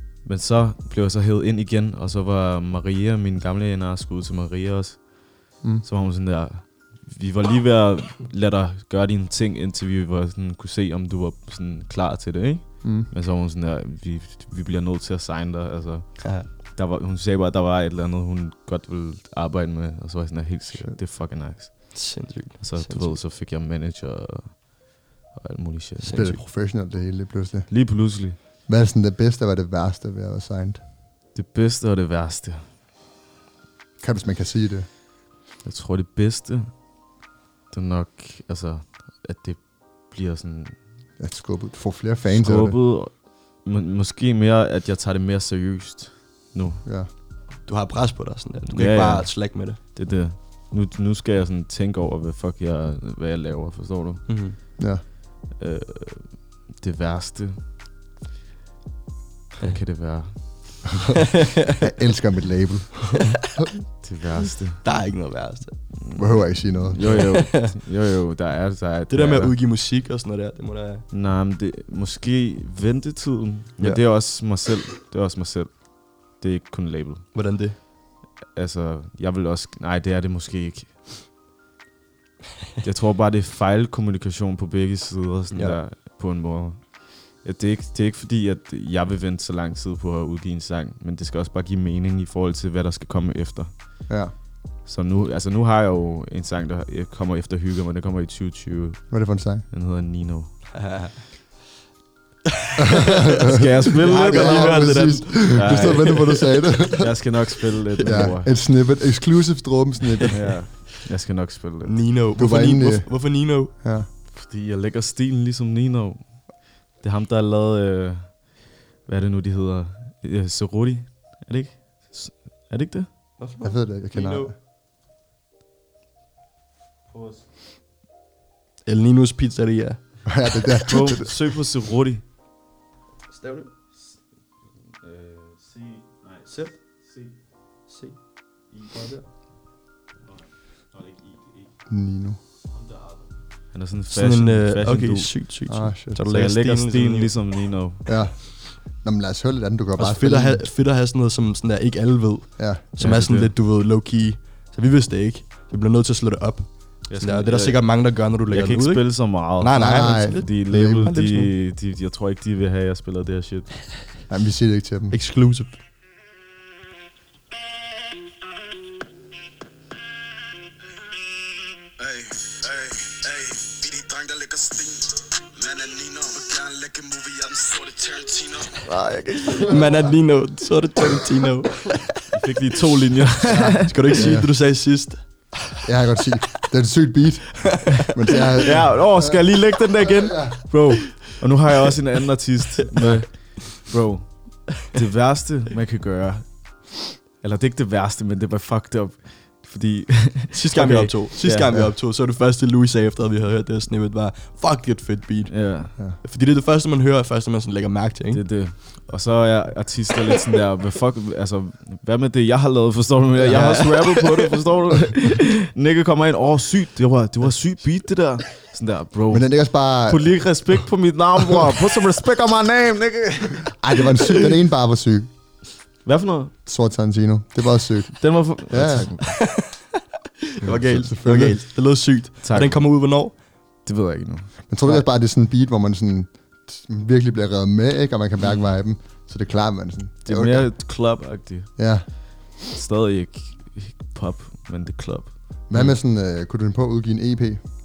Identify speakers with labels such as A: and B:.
A: Men så blev jeg så hævet ind igen, og så var Maria, min gamle NR, skud til Maria også.
B: Mm.
A: Mm. Så var hun sådan der, vi var lige ved at lade dig gøre dine ting, indtil vi var sådan, kunne se, om du var sådan klar til det, ikke?
B: mm,
A: Men så var hun sådan der, vi, vi bliver nødt til at signe dig. Altså,
C: Ja.
A: der var, hun sagde bare, at der var et eller andet, hun godt ville arbejde med. Og så var jeg sådan der, helt sikkert,
B: Shit.
A: det er fucking nice.
C: Sindssygt.
A: Og så, du ved, så fik jeg manager og, og alt muligt shit.
B: det er lidt professionelt det hele lige pludselig.
A: Lige pludselig,
B: Hvad er sådan det bedste, og hvad er det værste ved at være signed?
A: det bedste og det værste.
B: Kan, hvis man kan sige det.
A: Jeg tror, det bedste, det er nok, altså, at det bliver sådan
B: At skubbe, du får flere fans af det.
A: skubbet. Må, måske mere, at jeg tager det mere seriøst nu.
B: Ja.
C: Du har pres på dig sådan der. Du kan
A: Ja,
C: ja, ikke
A: ja.
C: bare slække med det.
A: Det er det. Nu, nu skal jeg sådan tænke over, hvad fuck jeg, hvad jeg laver, forstår du?
C: Mm-hmm.
B: ja.
A: Øh, det værste. Hvad kan det være?
B: Jeg elsker mit label.
A: Det værste.
C: Der er ikke noget værste.
B: Behøver ikke sige noget.
A: Jo, jo. Jo, jo, der er der. Er,
C: Det der med
A: er
C: at udgive musik og sådan noget der, det må da...
A: Nej, men det, måske ventetiden. Men
B: Ja.
A: ja. det er også mig selv. Det er også mig selv. Det er ikke kun label.
C: Hvordan det?
A: Altså, jeg vil også... Nej, det er det måske ikke. Jeg tror bare, det er fejlkommunikation på begge sider, sådan
C: Ja.
A: ja. der, på en måde. Ja, det, er ikke, det er ikke fordi, at jeg vil vente så lang tid på at udgive en sang, men det skal også bare give mening i forhold til, hvad der skal komme efter.
B: Ja.
A: Så nu, altså nu har jeg jo en sang, der øh, kommer efter Hygge, men den kommer i 2020.
B: Hvad er det for en sang?
A: Den hedder Nino.
C: Altså, Skal jeg spille
B: Ja,
C: lidt? Jeg har lige hørt det der.
B: præcis. Du stod og ventede på, at du sagde det.
A: Jeg skal nok spille lidt
B: ja,
A: ja. over.
B: et snippet. Exclusive dråben snippet.
A: Ja. Jeg skal nok spille lidt.
C: Nino. Hvorfor,
B: var
C: Ni-
B: inde i-
C: hvorfor, hvorfor Nino?
B: Ja.
A: Fordi jeg lægger stilen ligesom Nino. Det er ham, der har lavet... Øh, hvad er det nu, de hedder? Øh, Cerruti. Er det ikke? S- Er det ikke det?
B: Jeg ved det ikke. Jeg kender
C: Nino.
B: det.
C: El Ninos Pizzeria.
B: Ja, det der.
A: Bro, søg på Cerruti.
C: Stav det.
A: C... Nej,
C: Z.
A: C...
C: C.
A: I... Nej, ikke I.
B: Nino.
A: Han er sådan en
C: Sådan
A: fashion,
C: en...
A: sådan
C: øh,
A: fashion
C: okay,
A: okay.
C: sygt, sygt,
B: Ah,
C: sygt.
B: shit.
C: Så du
A: Så
C: lægger
A: jeg lægger
C: stilen
A: stilen
C: ligesom...
A: ligesom Nino.
B: Ja. Nå, men lad os høre lidt andet. Du kan bare
C: Også Altså, fedt at, have,
B: spille.
C: fedt at have sådan noget, som sådan der ikke alle ved.
B: Ja.
C: Som
A: Ja,
C: er
A: det
C: sådan
A: er
C: lidt, du ved, low-key. Så vi vidste det ikke. Vi bliver nødt til at slå det op.
A: Jeg
C: Sådan der, og det er der sikkert mange, der gør, når du
A: jeg, jeg
C: lægger det
A: kan ikke
C: ud, ikke?
A: spille så meget.
C: Nej, nej,
B: Nej,
C: nej.
B: nej.
A: Fordi
C: Bare
A: label,
C: en lille
A: de, de, jeg tror ikke, de vil have, at jeg spiller det her shit.
B: Jamen, vi siger det ikke til dem.
C: Exclusive.
D: Hey, hey, hey, vi er de dreng, der lægger sten. Man er Nino, vil gerne lægge en movie, jeg er den sorte Tarantino.
C: Man er Nino. Så er det Tarantino.
A: Jeg fik lige to linjer.
C: Skal du ikke sige
B: Ja.
C: det, du sagde sidst?
B: Jeg kan godt sige, det er et sygt beat. Men det er,
A: Ja, åh, skal jeg lige lægge den der igen? Bro, og nu har jeg også en anden artist med. Bro, det værste, man kan gøre... Eller det er ikke det værste, men det var fucked up. Fordi...
C: Sidste gang okay. vi
A: Okay.
C: optog, sidste
A: Ja.
C: gang vi optog, så var det første Louis sagde efter, at vi havde hørt det her snippet, var, fuck, det er et fedt beat.
A: ja,
C: Fordi det er det første, man hører, og første, man sådan lægger mærke til, ikke?
A: det er det. Og så er artister lidt sådan der, hvad fuck, altså, hvad med det, jeg har lavet, forstår du? Jeg har også rappet på det, forstår du? Nikke kommer ind, åh, sygt, det var, det var sygt beat, det der. Sådan der, bro.
B: men
C: øh,
B: den er ikke også bare...
A: Put lige respekt på mit navn, bror. Put some respect on my name, nigga.
B: Ej, det var en syg. Den ene bare var syg.
A: Hvad for noget?
B: Sort Tarantino. Det var også sygt.
A: Den var for...
B: Ja.
A: Ja.
C: Det var galt. Det var
B: Selvfølgelig.
C: galt. Det lød sygt.
A: Tak.
C: Tak. Og den kommer ud hvornår?
A: Det ved jeg ikke nu.
B: Men tror du ikke også bare, at det er sådan en beat, hvor man sådan virkelig bliver revet med, ikke? Og man kan mærke viben. Så det er klart, man sådan...
A: Det er mere club-agtigt.
B: Ja.
A: Stadig ikke, ikke pop, men det er club.
B: Hvad med sådan... Øh, kunne du finde på at udgive en EP?